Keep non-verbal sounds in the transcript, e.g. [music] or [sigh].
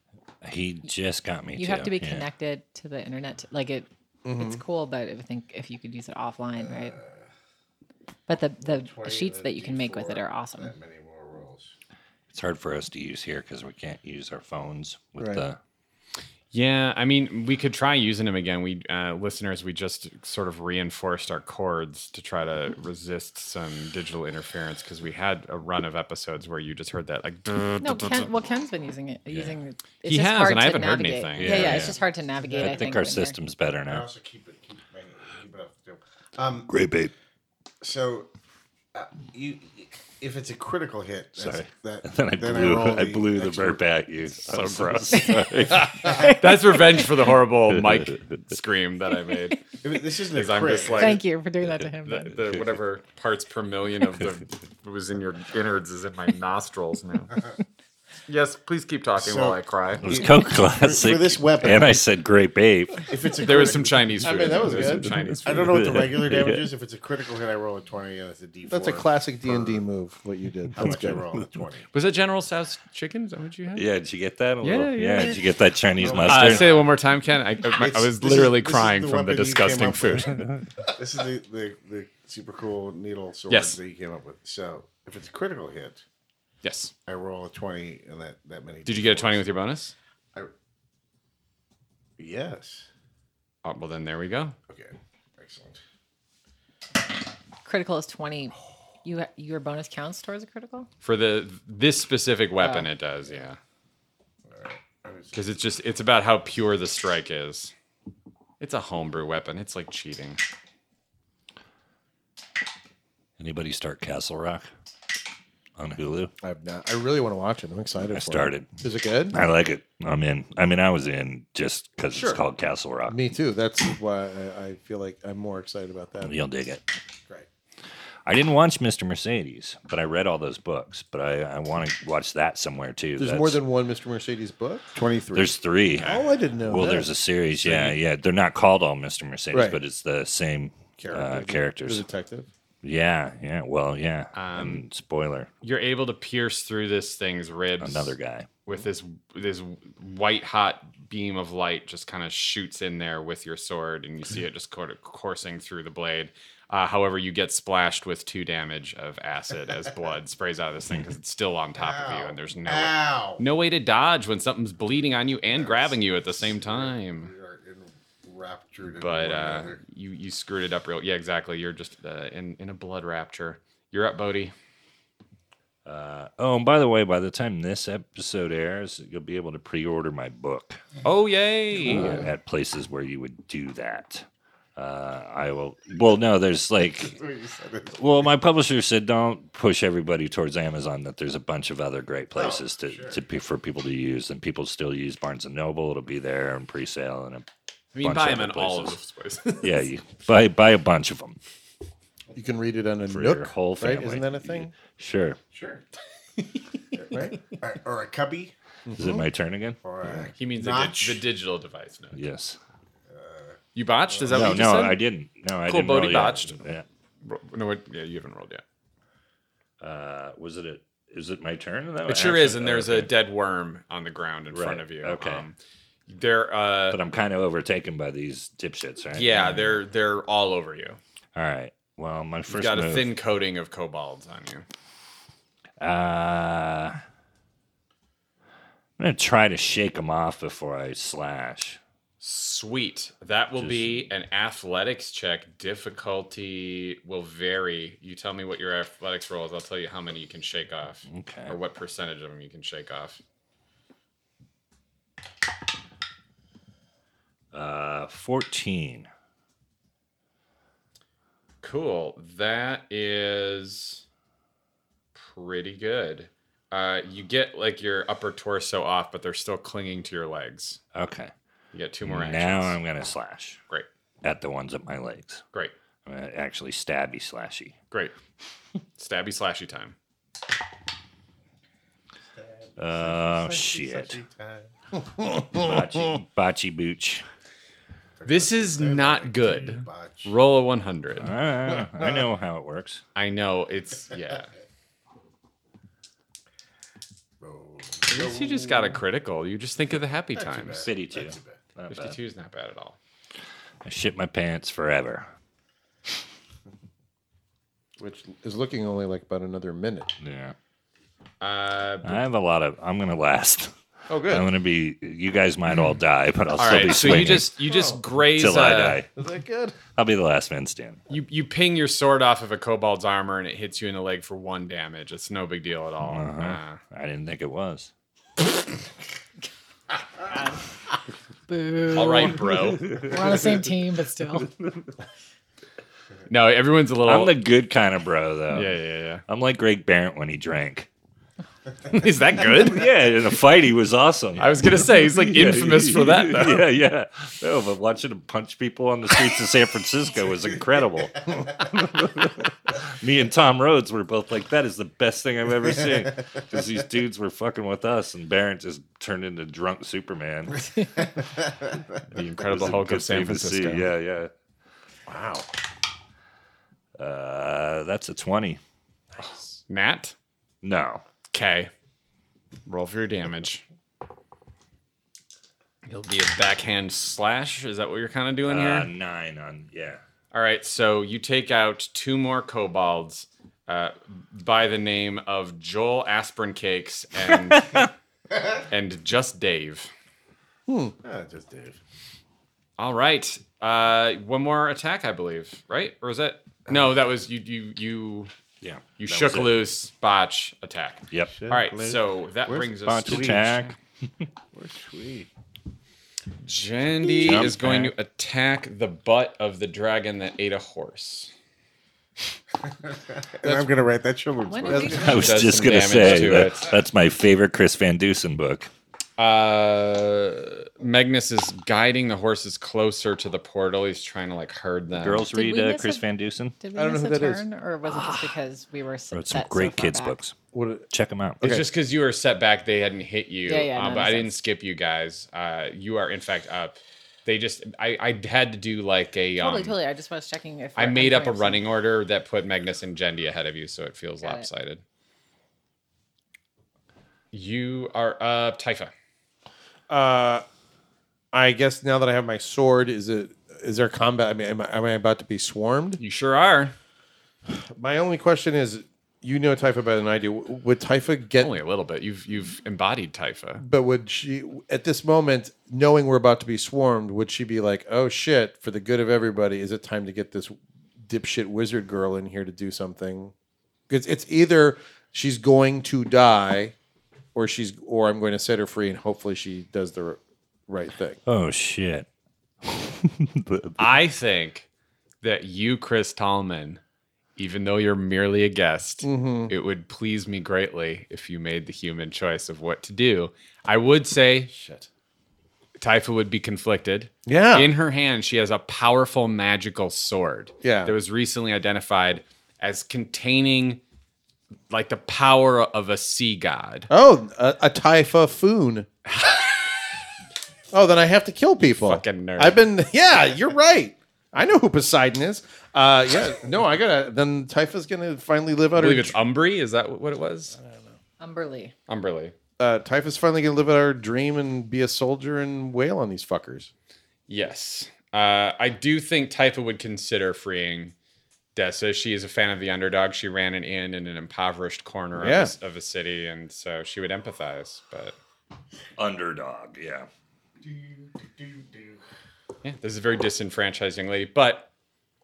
He just got me. You have too. to be Yeah. Mm-hmm. connected to the internet. to- Like it, it's cool, but I think if you could use it offline, right? But the the sheets that you can make with it are awesome. Many more rolls. It's hard for us to use here because we can't use our phones with Right. the. Yeah, I mean, we could try using them again. We uh, listeners, we just sort of reinforced our cords to try to resist some digital interference because we had a run of episodes where you just heard that like. [laughs] No, Ken, well, Ken's been using it. Using it. It's He just has, hard and I to haven't heard navigate. anything. Yeah, yeah, Yeah, It's yeah. just hard to navigate. I, I think our when you're- system's better I now. also keep it keep, my- keep it off the table. Um, Great babe. so uh, you, if it's a critical hit, that's, Sorry. [laughs] that Then I blew, roll I, blew the extra- burp at you. So gross. [laughs] That's revenge for the horrible Mike scream that I made. I mean, [laughs] This isn't a Because I'm crit. just like Thank you for doing that to him. The, Ben. [laughs] the whatever parts per million of the was in your innards is in my nostrils [laughs] now. yes, please keep talking So- while I cry. It was Coke Classic. for this weapon. And I said great babe. if it's a [laughs] There was some critical- Chinese food. I mean, that was There some good. Chinese food. I don't know what [laughs] the regular damage is. If it's a critical hit, I roll a twenty, and it's a D4. That's a classic D and D move. What you did. How That's much I good. roll a twenty? Was that General Tso's chicken? Is that what you had? Yeah, did you get that? A Yeah, little? yeah, yeah. Did you get that Chinese Uh, mustard? say it one more time, Ken. I, [laughs] I, It's- I was this is- literally this is crying the from the weapon you came disgusting up with. food. [laughs] This is the, the, the super cool needle sword Yes. that you came up with. So if it's a critical hit, [laughs] yes. I roll a twenty, and that that many. Did you get a D4s. 20 with your bonus? Yes. Oh, well, then there we go. Okay. Excellent. critical is twenty. You ha- your bonus counts towards a critical. For the this specific weapon, Oh. it does, yeah. I was- Because it's just it's about how pure the strike is. It's a homebrew weapon. It's like cheating. Anybody start Castle Rock on Hulu? I've not. I really want to watch it. I'm excited. for I it. started. Is it good? I like it. I'm in. I mean, I was in just because Sure. it's called Castle Rock. Me too. That's why I, I feel like I'm more excited about that. You'll dig it. Great. I didn't watch Mr. Mercedes, but I read all those books. But I, I want to watch that somewhere too. There's That's- more than one Mr. Mercedes book. Twenty three. there's three. Oh, I didn't know. well, that. there's a uh, series. Yeah, yeah. They're not called all Mr. Mercedes, Right. but it's the same uh, Characters. There's characters. a detective. Yeah, yeah. Well, yeah. and spoiler, You're able to pierce through this thing's ribs. another guy. with this this white hot beam of light just kind of shoots in there with your sword and you [clears throat] see it just kind of coursing through the blade uh, however you get splashed with two damage of acid [laughs] as blood sprays out of this thing because it's still on top of you and there's no way, Ow. no way to dodge when something's bleeding on you and grabbing you at the same time We are enraptured. in but one uh, another. you you screwed it up real yeah exactly you're just uh, in in a blood rapture you're up bodhi Oh, and by the way, by the time this episode airs, you'll be able to pre-order my book. oh yay uh, at places where you would do that. Uh, I will. Well, no, there's [laughs] like. Well, my publisher said don't push everybody towards Amazon. That there's a bunch of other great places to, to be for people to use, and people still use Barnes and Noble. It'll be there and pre-sale, and a, i mean bunch buy of him in other all of places. those places [laughs] yeah, you buy buy a bunch of them. You can read it on a For Nook. your whole right? family. Isn't that a thing? Sure. [laughs] Sure. right? [laughs] Or- Or a cubby? Is Mm-hmm. it my turn again? Or a he means the, Notch. dig- the digital device no Yes. You botched? Is that No, what you just no, said? I didn't. No, I Cool, didn't. Bodhi roll yet. botched. Yeah. Ro- No, it, yeah, you haven't rolled yet. Uh, was it? A, is it my turn? That Oh, It sure is, and there's a dead worm on the ground in front Right, of you. Um, okay. they're uh, But I'm kind of overtaken by these dipshits, right? yeah, they're they're all over you. All right. Well, my You've first got move. a thin coating of kobolds on you. Uh, I'm gonna try to shake him off before I slash. Sweet. That will be an athletics check. Difficulty will vary. You tell me what your athletics roll is. I'll tell you how many you can shake off, Okay. or what percentage of them you can shake off. Uh, fourteen. Cool. That is pretty good. Uh, you get like your upper torso off, but they're still clinging to your legs. Okay. You get two more actions. Now I'm gonna slash Great, at the ones at my legs. great, I'm gonna actually stabby slashy. [laughs] great. Stabby slashy time. Oh shit. Bocce, bocce booch. [laughs] This is not good. botch. Roll a 100. Uh, I know how it works. I know it's [laughs] yeah. At least you just got a critical. You just think of the happy times. Fifty-two. Not bad. 52 is not bad at all. I shit my pants forever. Which is looking only like about another minute. Yeah. Uh, I have a lot of. I'm gonna last. oh, good. I'm gonna be. You guys might all die, but I'll All still right. be So swinging you just you just graze. till I uh, die. Is that good? I'll be the last man standing. You you ping your sword off of a kobold's armor and it hits you in the leg for one damage. It's no big deal at all. Uh, I didn't think it was. Boo. Uh, all right, bro. We're on the same team, but still. No, everyone's a little. I'm the good kind of bro, though. yeah, yeah, I'm like Greg Barrett when he drank. yeah. [laughs] Is that good? [laughs] Yeah, in a fight, he was awesome. I was gonna say he's [laughs] like infamous for that. Though. Yeah, yeah. No, but watching him punch people on the streets of San Francisco was incredible. Me and Tom Rhodes were both like, that is the best thing I've ever seen. Because these dudes were fucking with us, and Barron just turned into drunk Superman. It The was Incredible a Hulk good of San thing to see. Yeah, Francisco. yeah. Wow. Uh, that's a 20. Nat. No. Okay. Roll for your damage. It'll be a backhand slash. Is that what you're kind of doing Uh, here? nine on, yeah. All right, so you take out two more kobolds uh, by the name of Joel Aspirin Cakes and [laughs] and just Dave. Ah, just Dave. All right, uh, one more attack, I believe, right? Or is that no? That was you. You you Yeah. you that shook was it. loose botch attack. Yep. Shit, All right, Liz. so that Where's brings us Bunch to attack. We're sweet. Jandy Jump is going back. to attack the butt of the dragon that ate a horse. And I'm gonna write that children's When book. did we I was Does just some going to damage say to that, it. that's my favorite Chris Van Dusen book. Uh, Magnus is guiding the horses closer to the portal. He's trying to like herd them. Girls Did read we uh, miss Chris a- Van Dusen. Did we I don't miss know a who that is. turn, or was it just because we were set, Wrote some set so great far kids' back? books. What? Check them out. It's just because you were set back; they hadn't hit you. Yeah, yeah, Uh, no, but makes I didn't skip you guys. Uh, you are in fact up. They just I, I had to do like a um, Totally, totally. I just was checking if I we're- made up a I'm sorry, running order that put Magnus and Jendi ahead of you, so it feels Got it. lopsided. You are up, Typha. Uh, I guess now that I have my sword, is it? Is there combat? I mean, am I, am I about to be swarmed? You sure are. My only question is, you know Typha better than I do. Would Typha get? Only a little bit. You've you've embodied Typha. But would she, at this moment, knowing we're about to be swarmed, would she be like, "Oh shit! For the good of everybody, is it time to get this dipshit wizard girl in here to do something?" Because it's either she's going to die, or she's, or I'm going to set her free, and hopefully she does the r- right thing. Oh shit! I think that you, Chris Tallman, even though you're merely a guest, Mm-hmm. it would please me greatly if you made the human choice of what to do. I would say shit. Typha would be conflicted. Yeah. In her hand, she has a powerful magical sword. Yeah. That was recently identified as containing like the power of a sea god. Oh, a, a [laughs] typhoon. oh, then I have to kill people. Fucking nerd. I've been. Yeah, you're right. I know who Poseidon is. Uh, yeah. No, I gotta. Then Typha's gonna finally live I out believe her. it's Umbri. Is that what it was? Umberly. Umberly. Uh, Typha's finally gonna live out her dream and be a soldier and wail on these fuckers. Yes. Uh, I do think Typha would consider freeing Dessa. She is a fan of the underdog. She ran an inn in an impoverished corner of, a Yeah. s- of a city, and so she would empathize. But [laughs] Underdog. Yeah. yeah, this is a very disenfranchised young lady. But